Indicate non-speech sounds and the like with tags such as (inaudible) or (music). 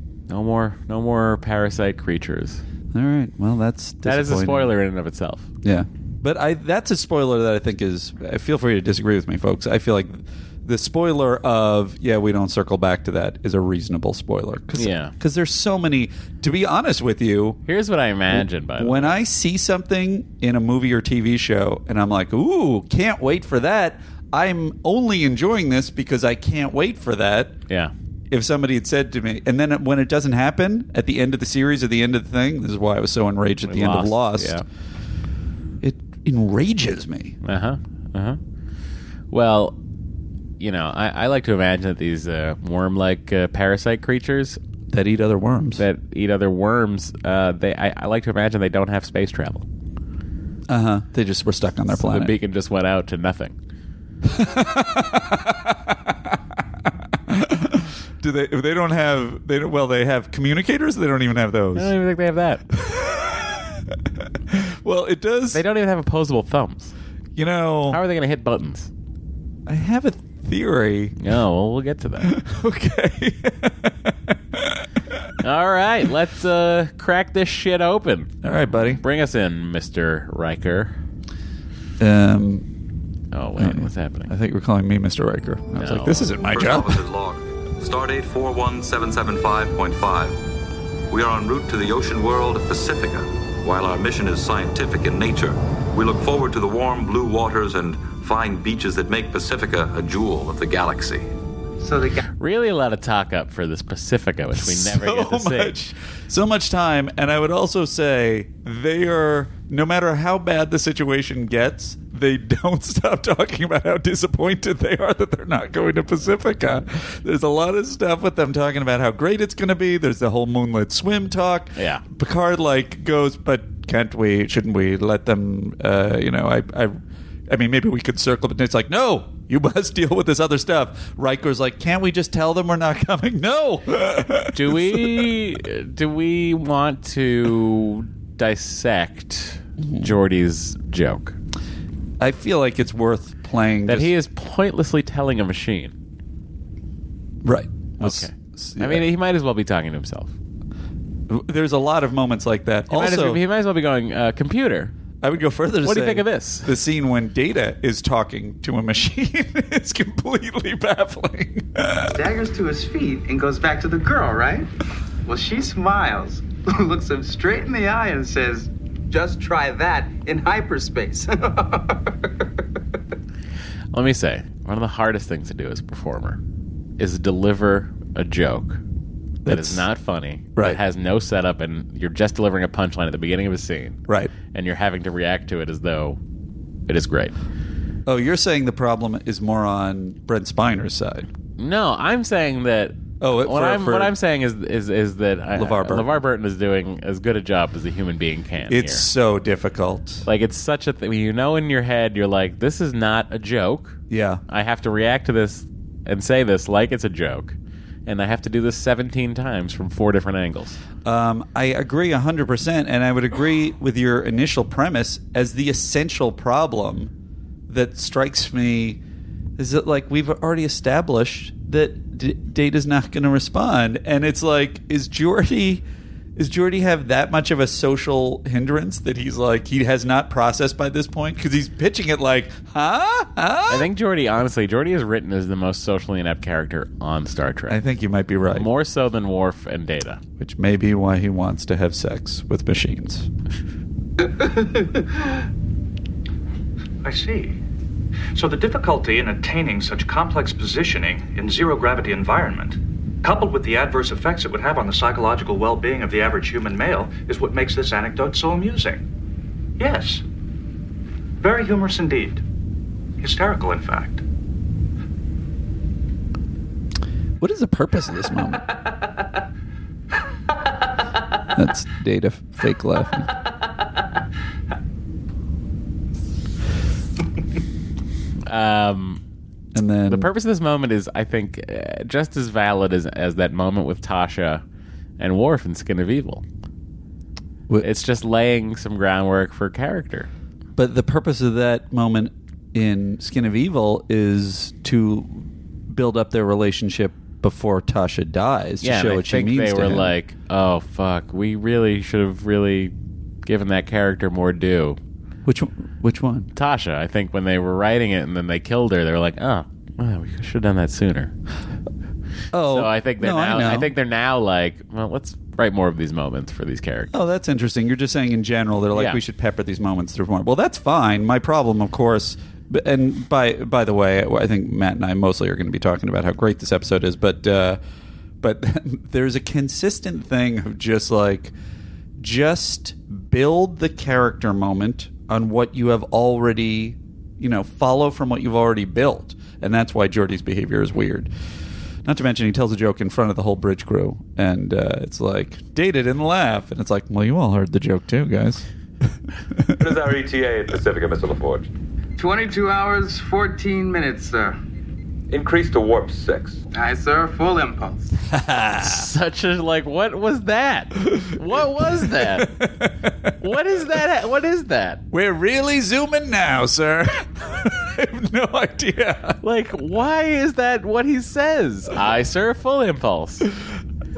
No more. No more parasite creatures. All right. Well, that's That is a disappointing. spoiler in and of itself. Yeah, but I that's a spoiler that I think is. I feel free to disagree with me, folks. I feel like the spoiler of yeah, we don't circle back to that is a reasonable spoiler. Cause, Yeah. because there's so many. To be honest with you, Here's what I imagine. By the way, when I see something in a movie or TV show and I'm like, ooh, can't wait for that. I'm only enjoying this because I can't wait for that. yeah. If somebody had said to me, and then when it doesn't happen at the end of the series or the end of the thing, this is why I was so enraged at the end of Lost Yeah. it enrages me. Uh huh. Uh huh. Well, you know, I, I like to imagine that these uh, worm-like uh, parasite creatures That eat other worms. that eat other worms, uh, they I, I like to imagine they don't have space travel. uh huh. They just were stuck on their The planet. beacon just went out to nothing. Do they? If they don't have, they don't, well, they have communicators. They don't even have I don't those. even think they have (laughs) that. Well, it does. they don't even have opposable thumbs. You know, How are they going to hit (laughs) buttons? I have a theory. (laughs) No, well, we'll get to that. Okay. All right, let's uh, crack this shit open. (laughs) All right, buddy. Bring us in, Mister Riker. Um, Oh wait, what's happening? I think you're calling me Mr. Riker. I was No. like, this isn't my First job. officer's log. Stardate 41775.5. We are en route to the ocean world of Pacifica. While our mission is scientific in nature, we look forward to the warm blue waters and fine beaches that make Pacifica a jewel of the galaxy. So the guy Really a lot of talk up for this Pacifica, which we never (laughs) so get to see. much, so much time, and I would also say they are. No matter how bad the situation gets, they (laughs) don't stop talking about how disappointed they are that they're not going to Pacifica. There's a lot of stuff with them talking about how great it's going to be. There's the whole moonlit swim talk. Yeah. Picard like goes, but can't we? Shouldn't we let them? Uh, you know, I, I, I mean, maybe we could circle, but it's like no. You (laughs) must deal with this other stuff. Riker's like, can't we just tell them we're not coming? (laughs) No. Do we (laughs) do we want to dissect Mm-hmm. Jordy's joke I feel like it's worth playing that just- he is pointlessly telling a machine? right. Okay. I uh, mean, he might as well be talking to himself. He there's a lot of moments like that. might as- Also, he might as well be going uh, computer. I would go further. To What do you say think of this? The scene when Data is talking to a machine (laughs) is completely baffling. daggers to his feet and goes back to the girl, right? Well, she smiles, (laughs) looks him straight in the eye, and says, "Just try that in hyperspace." (laughs) Let me say, one of the hardest things to do as a performer is deliver a joke that is That's- not funny, Right. that has no setup, and you're just delivering a punchline at the beginning of a scene, right. and you're having to react to it as though it is great. Oh, you're saying the problem is more on Brent Spiner's side. No, I'm saying that. Oh, it- what for- I'm for- what I'm saying is is is that I, LeVar Burton. LeVar Burton is doing as good a job as a human being can. It's here. so difficult. like it's such a thing. You know, in your head, you're like, this is not a joke. yeah. I have to react to this and say this like it's a joke. And I have to do this 17 times from four different angles. Um, I agree 100%, and I would agree with your initial premise as the essential problem that strikes me is that, like, we've already established that D- Data's not going to respond. And it's like, is Jordy. Does Geordie have that much of a social hindrance that he's like he has not processed by this point because he's pitching it like, huh? huh? I think Geordi, honestly, Geordi is written as the most socially inept character on Star Trek. I think you might be right. More so than Worf and Data. Which may be why he wants to have sex with machines. I see. So the difficulty in attaining such complex positioning in zero gravity environment, coupled with the adverse effects it would have on the psychological well-being of the average human male, is what makes this anecdote so amusing. Yes. Very humorous indeed. Hysterical, in fact. What is the purpose of this moment? That's data (laughs) fake laughing. Um, And then the purpose of this moment is, I think, uh, just as valid as, as that moment with Tasha and Worf in Skin of Evil. Wh- It's just laying some groundwork for character. But the purpose of that moment in Skin of Evil is to build up their relationship before Tasha dies to yeah, and show I what she think means they to were him. like, "Oh fuck, we really should have really given that character more due." which one- which one? Tasha, I think when they were writing it and then they killed her, they were like, "Oh, well, we should have done that sooner." Oh, so I think they're no, now. know. I, think they're now like, "Well, let's write more of these moments for these characters." Oh, that's interesting. You're just saying in general they're like Yeah. we should pepper these moments through more. Well, that's fine. My problem, of course, b- and by by the way, I think Matt and I mostly are going to be talking about how great this episode is, but uh, but (laughs) there's a consistent thing of just like just build the character moment on what you have already, you know, follow from what you've already built, and that's why Jordy's behavior is weird. Not to mention, he tells a joke in front of the whole bridge crew, and uh, it's like, "Data didn't laugh," and it's like, "Well, you all heard the joke (laughs) too, guys." What is our ETA at Pacifica, Mr. LaForge? 22 hours, 14 minutes, sir. Increase to warp six. Aye, sir. Full impulse. (laughs) Such a like, what was that? (laughs) what was (laughs) that? What is that? What is that? We're really zooming now, sir. (laughs) I have no idea. Like, why is that what he says? I sir, full impulse. I